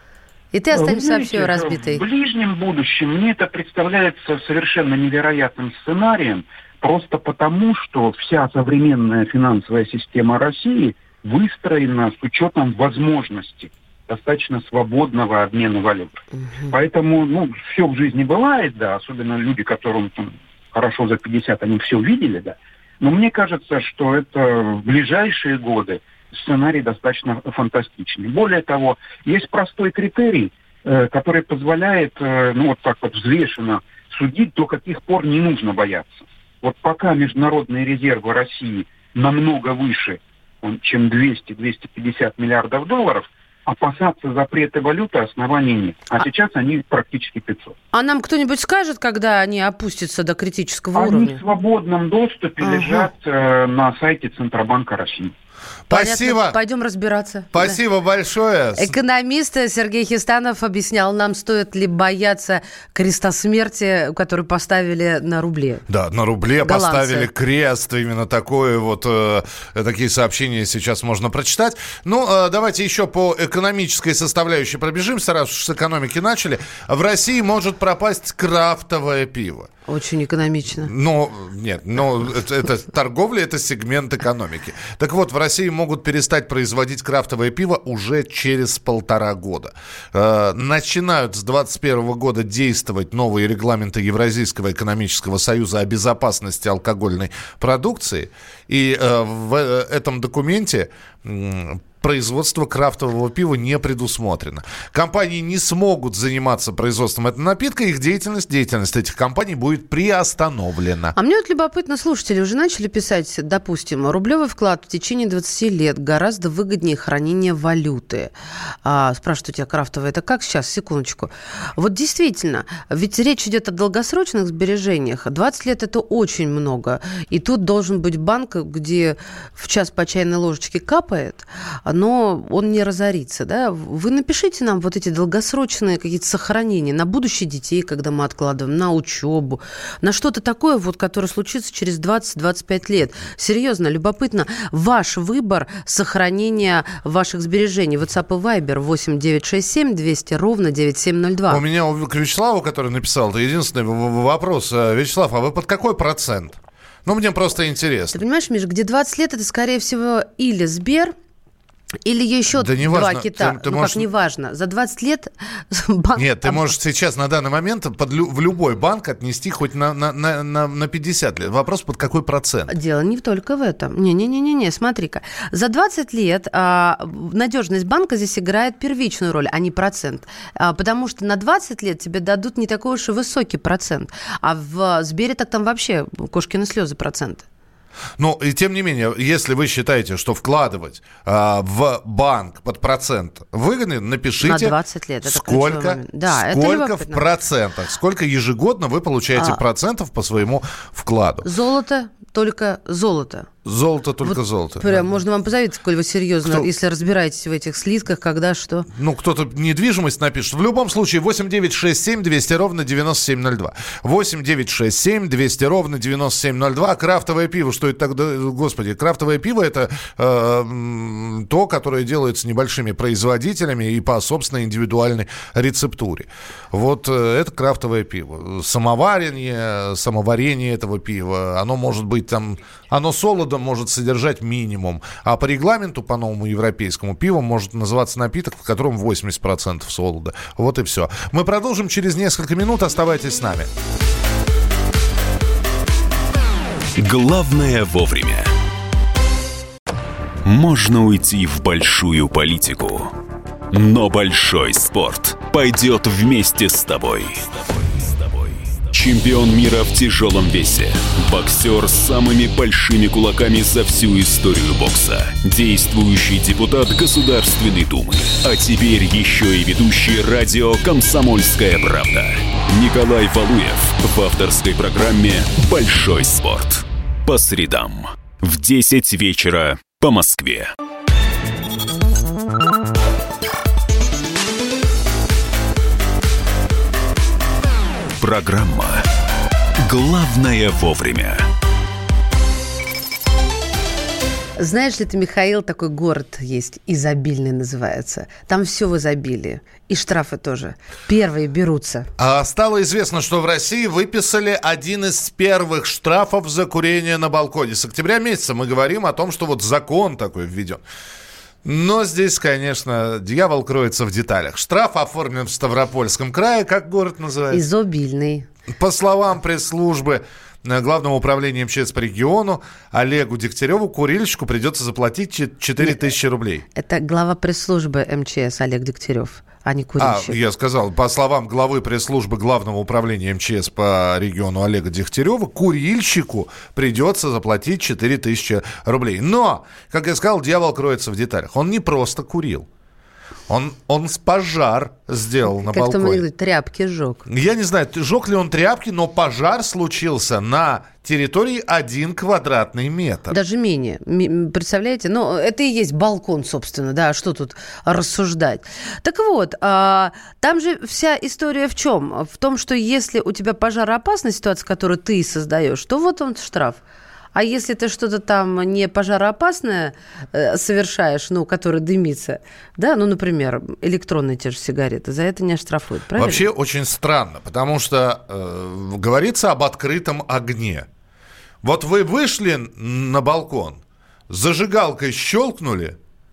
И ты останешься Знаете, вообще разбитой. В ближнем будущем мне это представляется совершенно невероятным сценарием, Просто потому, что вся современная финансовая система России выстроена с учетом возможности достаточно свободного обмена валют. Угу. Поэтому, ну, все в жизни бывает, да, особенно люди, которым там, хорошо за 50, они все видели, да. Но мне кажется, что это в ближайшие годы сценарий достаточно фантастичный. Более того, есть простой критерий, э, который позволяет, э, ну, вот так вот взвешенно судить, до каких пор не нужно бояться. Вот пока международные резервы России намного выше, чем 200-250 миллиардов долларов, опасаться запрета валюты оснований нет. А, а сейчас они практически 500. А нам кто-нибудь скажет, когда они опустятся до критического они уровня? Они в свободном доступе ага. лежат э, на сайте Центробанка России. Спасибо. Понятно. Пойдем разбираться. Спасибо да. большое. Экономист Сергей Хистанов объяснял нам, стоит ли бояться креста смерти, который поставили на рубле. Да, на рубле Голландцы. поставили крест. Именно такое вот, э, такие сообщения сейчас можно прочитать. Ну, э, давайте еще по экономической составляющей пробежимся, раз уж с экономики начали. В России может пропасть крафтовое пиво. Очень экономично. Но нет, но это, это торговля, это сегмент экономики. Так вот, в России могут перестать производить крафтовое пиво уже через полтора года. Э, начинают с 2021 года действовать новые регламенты Евразийского экономического союза о безопасности алкогольной продукции. И э, в э, этом документе производство крафтового пива не предусмотрено. Компании не смогут заниматься производством этого напитка, их деятельность, деятельность этих компаний будет приостановлена. А мне вот любопытно, слушатели уже начали писать, допустим, рублевый вклад в течение 20 лет гораздо выгоднее хранения валюты. А, спрашивают у тебя, крафтовое, это как сейчас? Секундочку. Вот действительно, ведь речь идет о долгосрочных сбережениях. 20 лет это очень много. И тут должен быть банк, где в час по чайной ложечке капает, но он не разорится. Да? Вы напишите нам вот эти долгосрочные какие-то сохранения на будущее детей, когда мы откладываем, на учебу, на что-то такое, вот, которое случится через 20-25 лет. Серьезно, любопытно, ваш выбор сохранения ваших сбережений. WhatsApp и Viber 8 967 200 ровно 9702. У меня к Вячеславу, который написал, это единственный вопрос. Э, Вячеслав, а вы под какой процент? Ну, мне просто интересно. Ты понимаешь, Миш, где 20 лет, это, скорее всего, или Сбер, или еще да два важно. кита. Ты, ты ну можешь... как неважно. За 20 лет банк... Нет, ты можешь сейчас на данный момент под, в любой банк отнести хоть на, на, на, на, на 50 лет. Вопрос, под какой процент? Дело не только в этом. Не-не-не-не, смотри-ка. За 20 лет а, надежность банка здесь играет первичную роль, а не процент. А, потому что на 20 лет тебе дадут не такой уж и высокий процент. А в Сбере так там вообще кошкины слезы проценты. Ну, и тем не менее, если вы считаете, что вкладывать а, в банк под процент выгодно, напишите, На 20 лет. Это сколько, да, сколько в процентах, сколько ежегодно вы получаете а, процентов по своему вкладу. Золото, только золото. Золото только вот золото. Прям да. можно вам позавидовать, коль вы серьезно, Кто? если разбираетесь в этих слитках, когда что. Ну, кто-то недвижимость напишет. В любом случае, 8 9 6 7 200 ровно 9702. 8 9 6 7 200 ровно 9702. Крафтовое пиво, что это тогда, господи, крафтовое пиво это э, то, которое делается небольшими производителями и по собственной индивидуальной рецептуре. Вот э, это крафтовое пиво. Самоварение, самоварение этого пива, оно может быть там, оно солодо года может содержать минимум. А по регламенту, по новому европейскому, пиво может называться напиток, в котором 80% солода. Вот и все. Мы продолжим через несколько минут. Оставайтесь с нами. Главное вовремя. Можно уйти в большую политику, но большой спорт пойдет вместе с тобой. Чемпион мира в тяжелом весе. Боксер с самыми большими кулаками за всю историю бокса. Действующий депутат Государственной Думы. А теперь еще и ведущий радио «Комсомольская правда». Николай Валуев в авторской программе «Большой спорт». По средам в 10 вечера по Москве. Программа «Главное вовремя». Знаешь ли ты, Михаил, такой город есть, изобильный называется. Там все в изобилии. И штрафы тоже. Первые берутся. А стало известно, что в России выписали один из первых штрафов за курение на балконе. С октября месяца мы говорим о том, что вот закон такой введен. Но здесь, конечно, дьявол кроется в деталях. Штраф оформлен в Ставропольском крае. Как город называется? Изобильный. По словам пресс-службы э, Главного управления МЧС по региону Олегу Дегтяреву курильщику придется заплатить 4 тысячи рублей. Это глава пресс-службы МЧС Олег Дегтярев а не курильщик. А, я сказал, по словам главы пресс-службы Главного управления МЧС по региону Олега Дегтярева, курильщику придется заплатить 4 тысячи рублей. Но, как я сказал, дьявол кроется в деталях. Он не просто курил. Он, он с пожар сделал на как балконе. Как говорит, тряпки сжег. Я не знаю, жег ли он тряпки, но пожар случился на территории один квадратный метр. Даже менее. Представляете? Ну, это и есть балкон, собственно, да, что тут рассуждать. Так вот, а, там же вся история в чем? В том, что если у тебя пожароопасная ситуация, которую ты создаешь, то вот он штраф. А если ты что-то там не пожароопасное э, совершаешь, ну, которое дымится, да, ну, например, электронные те же сигареты, за это не оштрафуют, правильно? Вообще очень странно, потому что э, говорится об открытом огне. Вот вы вышли на балкон, зажигалкой щелкнули,